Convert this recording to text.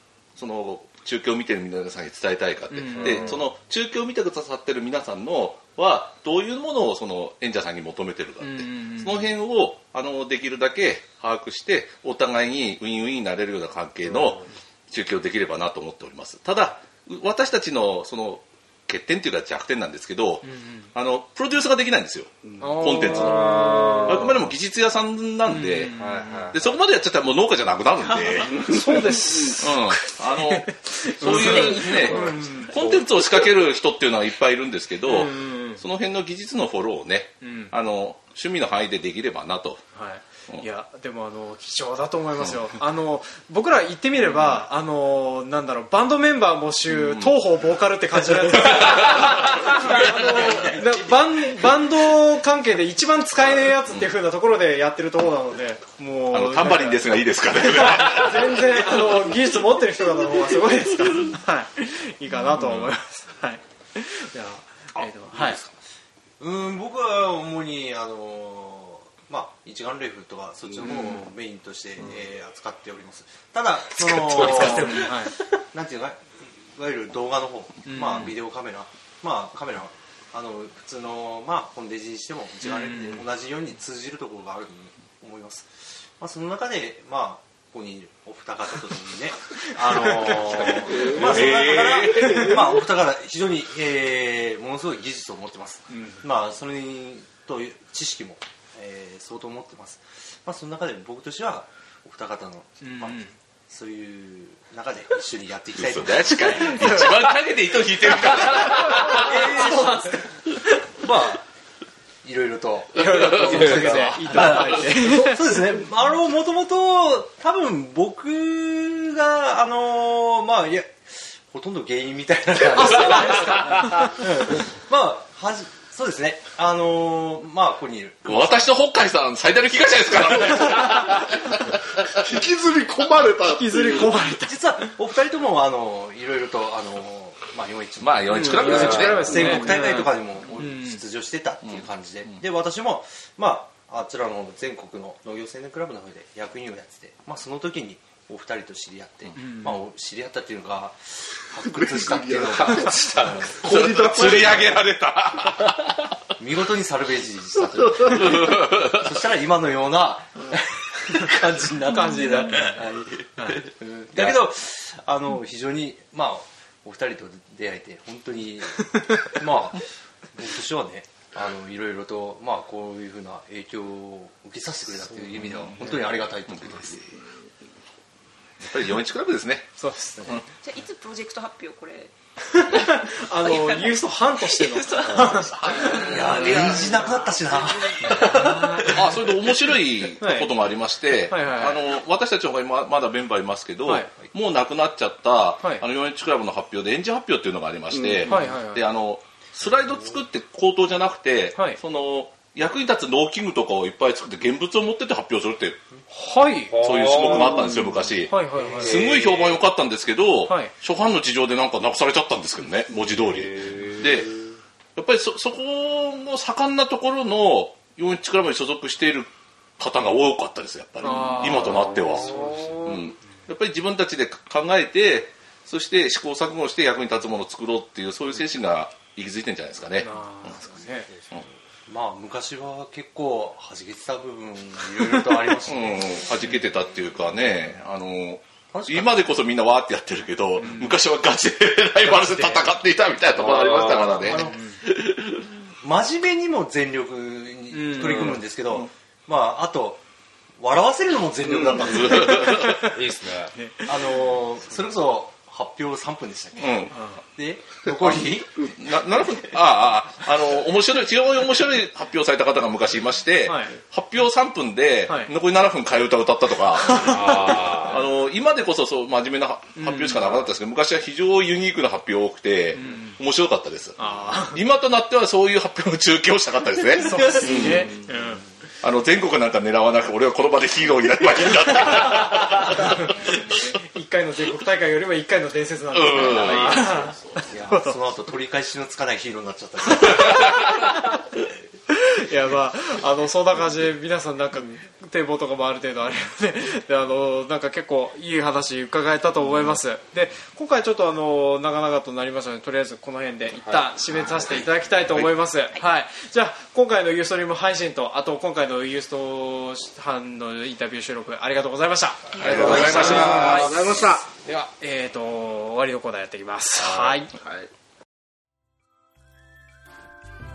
その中継を見てる皆さんに伝えたいかって、うんでその中継を見てくださってる皆さんのはどういうものをその演者さんに求めてるかって、うんその辺をあのできるだけ把握してお互いにウィンウィンになれるような関係の中継をできればなと思っておりますただう私たちのその欠点というか弱点なんですけど、あのプロデュースができないんですよコンテンツのあくまでも技術屋さんなんで,、でそこまでやっちゃったらもう農家じゃなくなるんで。そうですうん、あのそういうね、コンテンツを仕掛ける人っていうのはいっぱいいるんですけど、その辺の技術のフォローをね、んあの趣味の範囲でできればなと、はい、いやでもあの貴重だと思いますよ、あの僕ら言ってみれば、あのなんだろうバンドメンバー募集、東方ボーカルって感じの やつあのなバンバンド関係で一番使えねえやつっていうふうなところでやってるところなのでもうあのタンバリンですがいいですかね全然あの技術持ってる人だの方がすごいですから、はい、いいかなと思います、はいじゃあえーとはいうん僕は主にあのまあ一眼レフとかそっちの方をメインとして、えー扱っておりますただそのはいなんていうのいわゆる動画の方、まあビデオカメラまあカメラあの普通のまあコンデジにしても一眼レフで同じように通じるところがあると思います、まあその中でまあここにいるお二方とともに ね、あのーまあその中から、まあお二方非常に、えーものすごい技術を持ってます、まあそれと知識も、えー相当持ってますまあその中で僕としてはお二方の、まあそういう中で一緒にやっていきたいとそう確かに一番陰で糸引いてるからまあ、いろいろと。いろいろといいと思いますそうそうですね。あの、もともと、多分僕が、あのまあ、いや、ほとんど原因みたいな感じ。まあ、はじ、そうですね。あのまあ、ここにいる。私と北海さん最大の被害者ですから引きずり込まれた引きずり込まれた実は、お二人とも、あのいろいろと、あのまあ、41まあ4一クラブですよね、うん全国大会とかにも出場してたっていう感じで、で私もまああちらの全国の農業青年クラブの方で役員をやってて、まあ、その時にお二人と知り合って、まあ、お知り合ったっていうのが発掘したっていうのが釣り上げられた見事にサルベージしたという そしたら今のよう な感じになって感じだった、はいうんだけどあの非常にまあお二人と出会えて本当 にまあ僕としてはねあのいろいろと、まあ、こういうふうな影響を受けさせてくれたという意味では本当にありがたいと思います4一クラブですねそうですねじゃあいつプロジェクト発表これあ のユースト半としてのいや演じなくなった しなあそれで面白いことがありまして、はいはいはいあの私たちの方が今まだメンバーいますけど、はいもう亡くなっちゃった、はいあの4 1クラブの発表で演じ発表っていうのがありまして、うんはいはいはいであのスライド作って口頭じゃなくて、はいその役に立つ農機具とかをいっぱい作って現物を持ってって発表するってはいそういう種目があったんですよ昔、はいはいはいすごい評判良かったんですけど、はい初版の事情でなんかなくされちゃったんですけどね文字通りでやっぱりそそこも盛んなところの41クラブに所属している方が多かったですやっぱりあー今となってはうん、やっぱり自分たちで考えてそして試行錯誤して役に立つものを作ろうっていうそういう精神が息づいてんじゃないですかねあーそうですねまあ昔は結構はじけてた部分いろいろとあり ましたうんね、弾けてたっていうかねあの確かに今でこそみんなわーってやってるけど、昔はガチで ライバルで戦っていたみたいなところありましたからねあの真面目にも全力に取り組むんですけど、まああと笑わせるのも全力だったんですよ、いいですね。あのーそれこそ発表3分でしたっけ、うんで残りななるほどああああの面白い非常に面白い発表された方が昔いまして、はい発表替え3分ではい残り7分替え歌を歌ったとか、あ あの今でこそそう真面目な発表しかなかったですけど、昔は非常にユニークな発表多くて、面白かったですあ今となってはそういう発表の中継をしたかったですねーそう ですねうんあの全国なんか狙わなく俺はこの場でヒーローになればいいんだって一回の全国大会よりは1回の伝説なんですねいやその後取り返しのつかないヒーローになっちゃったいやまあ、あのそんな感じで皆さんなんか展望とかもある程度あるのでであのなんか結構いい話伺えたと思います、で今回ちょっとあの長々となりましたのでとりあえずこの辺で一旦締めさせていただきたいと思います、はいじゃあ今回のユーストリーム配信とあと今回のユースト班のインタビュー収録ありがとうございましたありがとうございましたありがとうございました。では、えー、と終わりのコーナーやっていきますはいはい